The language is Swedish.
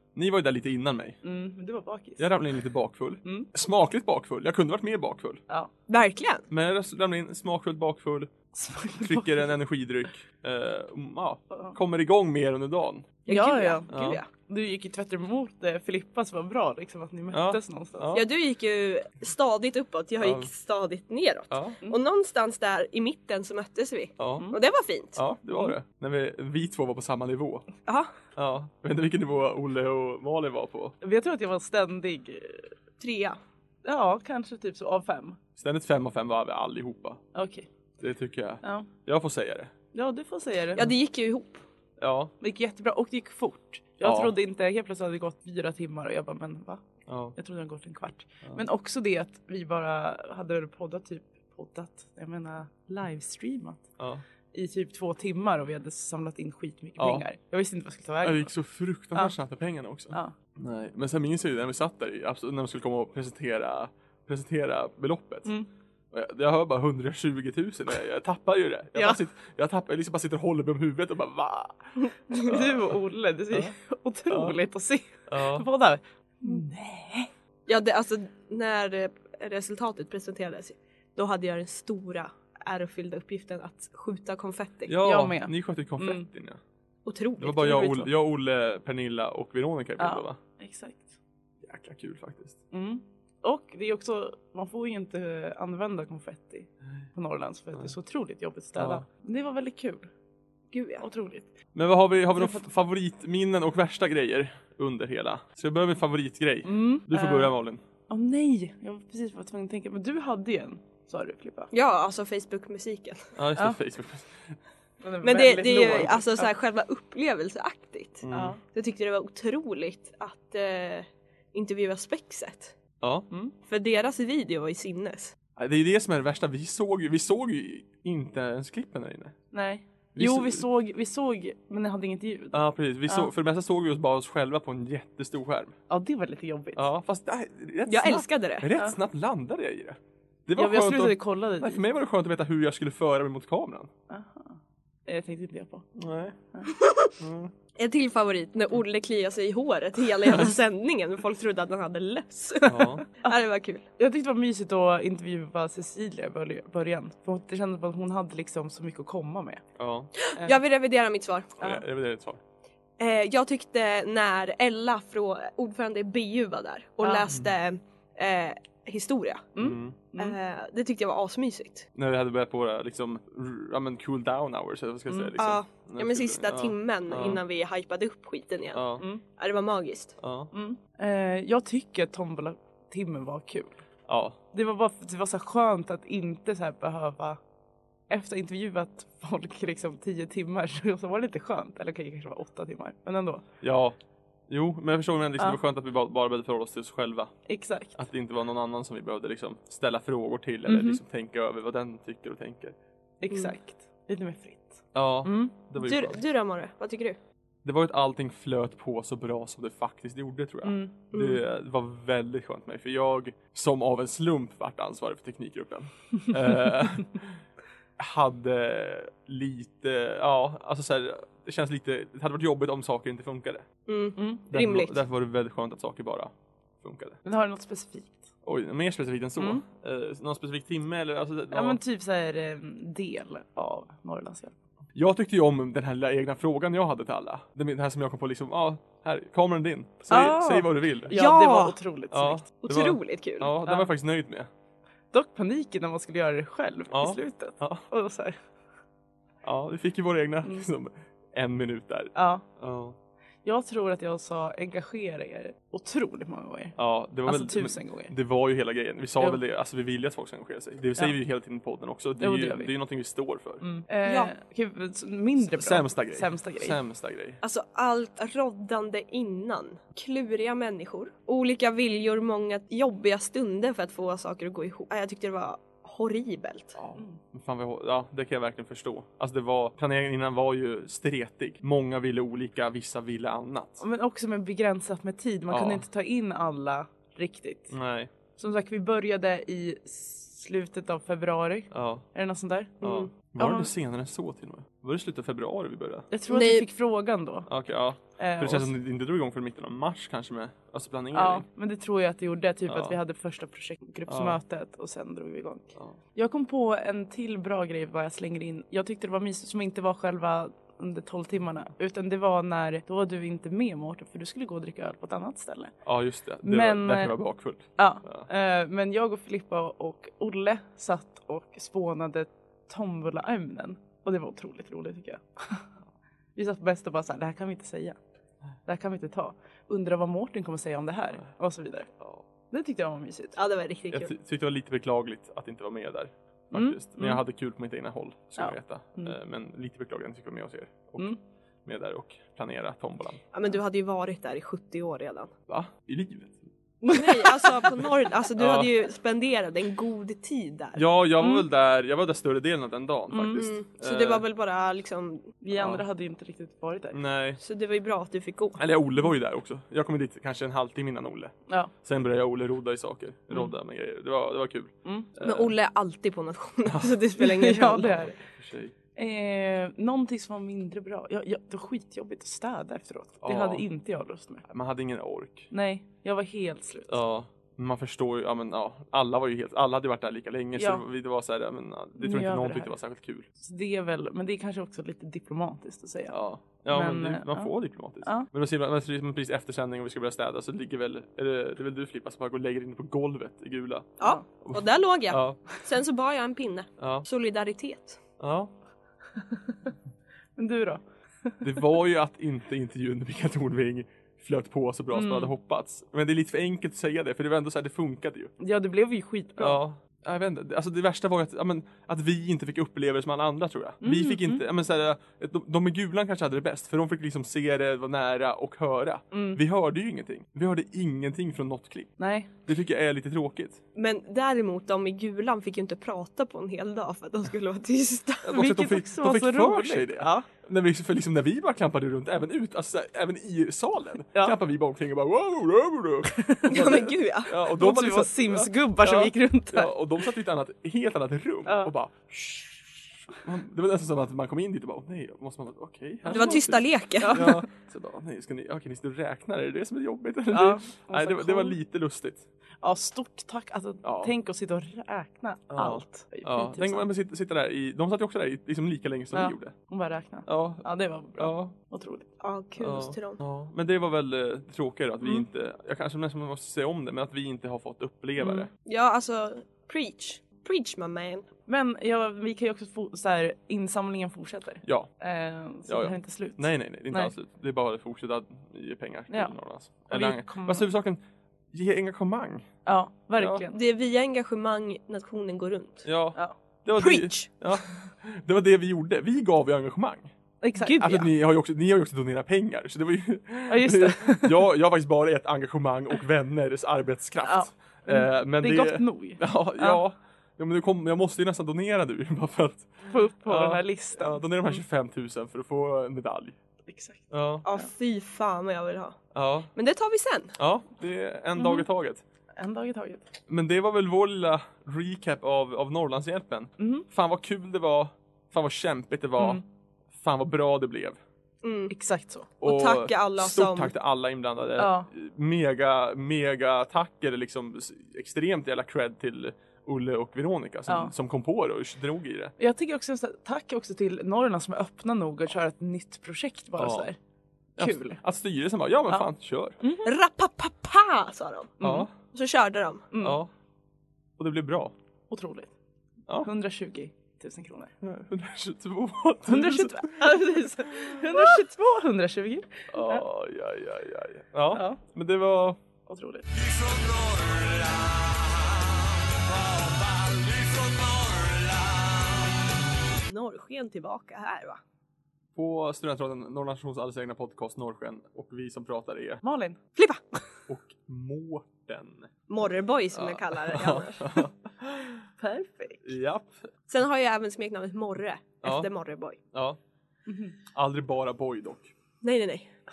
Ni var ju där lite innan mig. Mm. Men du var bakis. Jag ramlade in lite bakfull. Mm. Smakligt bakfull. Jag kunde varit mer bakfull. Ja. Verkligen. Men jag ramlade in smakfullt bakfull, trycker en energidryck. Eh, mm, ja, Ja. kommer igång mer under dagen. Ja, gud, ja. Gud, ja. Du gick ju tvärt emot eh, Filippas var bra liksom att ni möttes någonstans. Ja. Ja du gick ju stadigt uppåt, jag Ja. gick stadigt neråt. Ja, Och någonstans där i mitten så möttes vi. ja, Mm. Och det var fint. ja det var det. När vi, vi två var på samma nivå. Ja. Ja, jag vet inte vilken nivå Olle och Malin var på. Jag tror att jag var ständig, eh, Trea. ja kanske typ så av fem. Ständigt fem av fem var vi allihopa. Okej, Det tycker jag. ja. Jag får säga det. Ja du får säga det. Ja det gick ju ihop. Ja, Det gick jättebra och det gick fort. Jag Ja. trodde inte, helt plötsligt hade det gått fyra timmar och jag bara men va? ja. Jag trodde det hade gått en kvart. Ja. Men också det att vi bara hade väl poddat typ poddat, jag menar livestreamat ja. i typ två timmar och vi hade samlat in skitmycket Ja. pengar. Jag visste inte vad jag skulle ta Ja, vägen. Det gick så Ja. fruktansvärt snabbt med pengarna också. Ja. Nej, men sen minns jag ju när vi satt där, i- absolut, när de skulle komma och presentera, presentera beloppet. Mm. Och Jag, jag hör bara 120 000 och jag, jag tappar ju det. Jag, Ja. bara sitter, jag, tappar, jag liksom bara sitter och håller mig om huvudet och bara va? Du och Olle, det är Ja. otroligt att se Ja. Mm. båda. Nej. Ja det, alltså när eh, resultatet presenterades då hade jag den stora ärofyllda uppgiften att skjuta konfetti. Jag med. Mm. ni sköt ju konfettin ja. Otroligt. Det var bara jag, roligt. Olle, jag, Olle, Pernilla och Veronica i bild, Ja. va? Exakt. Jäkla kul faktiskt. Mm. Och det är också, man får ju inte använda konfetti på Norrlands för att det är så otroligt jobbigt att städa. Ja. Men Det var väldigt kul. Gud ja. Otroligt. Men vad har vi, har vi Jag några f- favoritminnen och värsta grejer under hela? Så jag börjar med favoritgrej. Mm. Du får Eh, börja Malin. Åh nej, jag var precis var tvungen att tänka. Men du hade ju en, sa du Filippa. Ja alltså Facebook-musiken. Ja just det, ja. Facebook. Men det, det är ju alltså så här, själva upplevelseaktigt. Mm. Ja. Jag tyckte det var otroligt att eh, intervjua Spexet. Ja. Mm. För deras video var ju sinnes. Nej, Äh, Det är ju det som är det värsta. Vi såg ju, vi såg ju inte ens klippen där inne. Nej. Vi Jo, så- vi såg, vi såg, men det hade inget ljud. Ja precis, vi Ja. såg, för det mesta såg vi oss bara oss själva på en jättestor skärm. Ja, det var lite jobbigt. Ja fast det här, rätt, Jag snabbt, älskade det. rätt snabbt landade jag i det. Det var Ja, men jag skönt slutade att, kolla det. nej, för mig var det skönt att veta hur jag skulle föra mig mot kameran. Aha. Det tänkte inte jag på. Nej. Mm. En till favorit när Olle kliade sig i håret hela jävla sändningen. Folk trodde att han hade löss. Ja. ja, det var kul. Jag tyckte det var mysigt att intervjua Cecilia i börj- början. För det kändes som att hon hade liksom så mycket att komma med. Ja. Jag vill revidera mitt svar. Det det var ditt svar. Eh, jag tyckte när Ella, från, ordförande i BU, var där och Ja. läste eh, historia. Mm. Eh, det tyckte jag var asmysigt. När vi hade börjat på våra liksom, r- ja men cool down hours eller vad ska jag säga. Mm. Liksom. Ja. När Ja, vi men skulle- sista ja. timmen Ja. innan vi hypade upp skiten igen. Ja. Mm. Ja, det var magiskt. Ja. Mm. Eh, jag tycker att tombola-timmen var kul. ja. Det var bara det var så här skönt att inte så här behöva efter att ha intervjuat folk liksom tio timmar så, så var det lite skönt. Eller okej, det kanske var åtta timmar. Men ändå. Ja. Jo, men jag förstår men liksom, Ja. det var skönt att vi bara, bara behövde förhålla oss till oss själva. Exakt. Att det inte var någon annan som vi behövde liksom ställa frågor till eller Mhm. liksom tänka över vad den tycker och tänker. Exakt. Mm. Lite mer fritt. Ja, Mm. det var ju Du, skönt. du då Amore, vad tycker du? Det var ju att allting flöt på så bra som det faktiskt gjorde tror jag. Mm. Det var väldigt skönt med mig för jag som av en slump vart ansvarig för teknikgruppen. eh, hade lite, ja alltså så här, det känns lite, det hade varit jobbigt om saker inte funkade. Mm. Mm. Därför, Rimligt. var- därför var det väldigt skönt att saker bara funkade. Men har du något specifikt? Oj, mer specifikt än så. Mm. Eh, någon specifik timme eller? Alltså, det- Ja, men typ så här eh, del av Norrlandshjälp. Jag tyckte ju om den här lilla egna frågan jag hade till alla. Den den här som jag kom på liksom, ja, här, kameran är din. Säg, Ah. säg vad du vill. Ja, Ja! det var otroligt Ja, snyggt. det var- Otroligt kul. Ja, den var jag faktiskt nöjd med. Dock paniken när man skulle göra det själv Ja. i slutet. Ja. Och då så här, Ja, vi fick ju våra egna Mm. liksom, en minut där. ja. Ja, Jag tror att jag sa engagera er otroligt många gånger. ja det var Alltså väl... tusen gånger. Det var ju hela grejen. Vi sa Ja. väl det, alltså vi vill ju att folk ska engagera sig. Det säger Ja. vi ju hela tiden i podden också. Det är Jo, ju det det gör är vi. ju någonting vi står för. Mm. Ja. Eh, okej, så mindre bra. Sämsta grej. Sämsta grej. Sämsta grej. Alltså allt roddande innan. Kluriga människor. Olika viljor, många jobbiga stunder för att få saker att gå ihop. Nej, Jag tyckte det var horribelt. Ja, Mm. men fan vad jag, ja, det kan jag verkligen förstå. Alltså det var, planeringen innan var ju stretig. Många ville olika, vissa ville annat. Men också med begränsat med tid. Man Ja. kunde inte ta in alla riktigt. Nej, Som sagt, vi började i slutet av februari. ja. Är det något sånt där? ja. Mm. Var Ja, det men- senare än så till och med? Var det slutet av februari vi började? Jag tror Nej. att vi fick frågan då. Okej, ja. Eh, För det och känns s- som det inte drog igång förrän mitten av mars kanske med alltså planering. Ja, men det tror jag att det gjorde. Typ Ja. att vi hade första projektgruppsmötet och sen drog vi igång. Ja. Jag kom på en till bra grej vad jag slänger in. Jag tyckte det var mysigt som inte var själva under 12 timmarna utan det var när då var du inte med Mårten för du skulle gå och dricka öl på ett annat ställe. Ja, just det. det Men- eh, var, därför jag var bakfull. Ja, Ja. eh, men jag och Filippa och Olle satt och spånade tombolaämnen och det var otroligt roligt tycker jag. vi satt på bäst och bara så här, det här kan vi inte säga. Det här kan vi inte ta. Undrar vad Mårten kommer säga om det här och så vidare. Ja. Det tyckte jag var mysigt. Ja, det var riktigt Jag ty- kul. tyckte det var lite beklagligt att inte vara med där. Mm, Faktiskt. Men jag mm. hade kul på mitt egna håll, ska Ja. jag veta. Mm. Eh, Men lite beklagligt att jag fick vara med hos er. Och Mm. med där och planera tombolan. Ja, men du hade ju varit där i 70 år redan. Va? I livet? Nej, alltså på Norrland. Alltså du Ja. hade ju spenderat en god tid där. Ja, jag var Mm. väl där, jag var där större delen av den dagen Mm. faktiskt. Mm. Så det Eh, var väl bara liksom, Vi andra Ja. Mm. hade ju inte riktigt varit där. Eh, Nej. så det var ju bra att du fick gå. Eller Olle var ju där också. Jag kom dit kanske en halvtimme innan Olle. Ja. Sen började jag och Olle rodda i saker. Rodda med grejer. Det var, det var kul. Mm. Men Olle är alltid på nationen så det spelar ingen ja, roll. det är det. För sig. Eh, någonting som var mindre bra. Ja, ja, det var skitjobbigt att städa efteråt. Det Ja. hade inte jag lust med. Man hade ingen ork. Nej, jag var helt slut. Ja. Man förstår ju, ja men ja. Alla var ju helt, alla hade ju varit där lika länge. Ja. Så det var- det var så här, ja, men, ja, det Nu tror jag inte gör vi någon det tyckte här. var särskilt kul. Så det är väl, men det är kanske också lite diplomatiskt att säga. Ja. Ja men, Men, det, eh, man ja. får vara diplomatisk. Ja. Men då ser man, men precis- men precis efter sändning och vi ska börja städa så ligger väl, är det, det är väl du Filippa som bara går och lägger in på golvet i gula. Ja, och där låg jag. Ja. Sen så bar jag en pinne. Ja. Solidaritet. ja. Men du då? Det var ju att inte intervjun med Mikael Tornving flöt på så bra som Mm. jag hade hoppats. Men det är lite för enkelt att säga det för det var ändå så här, det funkade ju. Ja, det blev ju skitbra. Ja. Jag vet inte. Alltså det värsta var ju att, ja, men, att vi inte fick uppleva det som alla andra tror jag. vi Mm, fick inte, ja, men, så här, de, de med gulan kanske hade det bäst för de fick liksom se det, vara nära och höra. Mm. Vi hörde ju ingenting. Vi hörde ingenting från något klipp. Nej, Det tycker jag är lite tråkigt. Men däremot de i gulan fick ju inte prata på en hel dag för att de skulle vara tysta. Och att de Vilket fick, också de var fick så för roligt. sig det. När vi, för liksom när vi bara klampade runt, även ut, alltså, så här, även i salen, Ja. klampade vi bara omkring och bara wow, wow, wow. Ja men gud ja. Ja, och de de var som var liksom, simsgubbar Ja. som gick runt där. ja, och de satt i ett annat, helt annat rum Ja. och bara Man- Det var nästan som att man kom in dit och bara åh nej, måste man, okej. här Det var ska man tysta leken. Ja, så bara, åh, nej, ska ni, okej ni står och räknar, är det det som är jobbigt? Eller? Ja, nej, det, var- det var lite lustigt. Ja, stort tack. Alltså, Ja. tänk att sitta och räkna Ja. allt. Ja, tänk om Skittusan. man sitter, sitter där i, de satt ju också där i, liksom lika länge som typ Ja. vi gjorde. Hon bara räkna. Ja, Ja, det var bra. ja. Otroligt. Ja, kudos till dem. ja. Men det var väl eh, tråkigt att vi Mm. inte, jag kanske nästan måste säga om det, men att vi inte har fått uppleva Mm. det. Ja alltså, preach. Preach my man. Men ja, vi kan ju också få så här, insamlingen fortsätter. Ja, Eh, så Ja, ja. det här är inte slut. nej, nej, nej, det är inte Nej. alls slut. Det är bara att fortsätta ge pengar till Ja. Norrlands. vi Eller, kommer- Fast huvudsaken, ge engagemang. Ja, verkligen. Det är via engagemang nationen går runt. Ja, Ja. det var det, Preach! ja, det var det vi gjorde. Vi gav ju engagemang. Exakt. Gud, Alltså, ja. ni, har ju också, ni har ju också donerat pengar. Så det var ju, Ja, just det. jag, jag har faktiskt bara gett engagemang och vänners arbetskraft. Eh, men Mm. Det är gott nog. Ja, ja. ja men du kom, jag måste ju nästan donera nu bara för att Få upp på Ja. den här listan. ja, donera de här 25 000 för att få en medalj. Exakt. Ja, Ja fy fan vad jag vill ha. ja, Men det tar vi sen. ja det är en Mm. dag i taget. En dag i taget. Men det var väl vår lilla recap av, av Norrlandshjälpen. Mhm. Fan vad kul det var. Fan vad kämpigt det var. Mm. Fan vad bra det blev. Mm. Exakt så. Och tack till alla stort som- tack till alla inblandade. Ja. Mega, mega tacker liksom s- extremt jävla cred till Olle och Veronica som, Ja. som kom på det och drog i det. Jag tycker också så här, tack också till Norrland som är öppna nog att köra ett nytt projekt bara Ja. så här. Att- Kul. Mm. Att styrelsen bara, ja men Ja. fan kör. Rappapapa sa de. Ja, Och så körde de. Mm. ja. Och det blev bra. Otroligt. Ja. 120 000 kronor. 122 122 122 120. Ja, ja, ja, ja, ja. ja, Ja. men det var... Otroligt. Ifrån Norrland, vad ball, ifrån Norrland Norrsken tillbaka här va. På Studentradion, Norrlandsnations alldeles egna podcast Norrsken och vi som pratar är Malin. Flippa! och Mårten. Morreboy som jag kallar det annars. Perfekt. Japp. Sen har jag även smeknamnet Morre Ja. efter Morreboy. Ja. Mhm. Aldrig bara boy dock. Nej nej nej.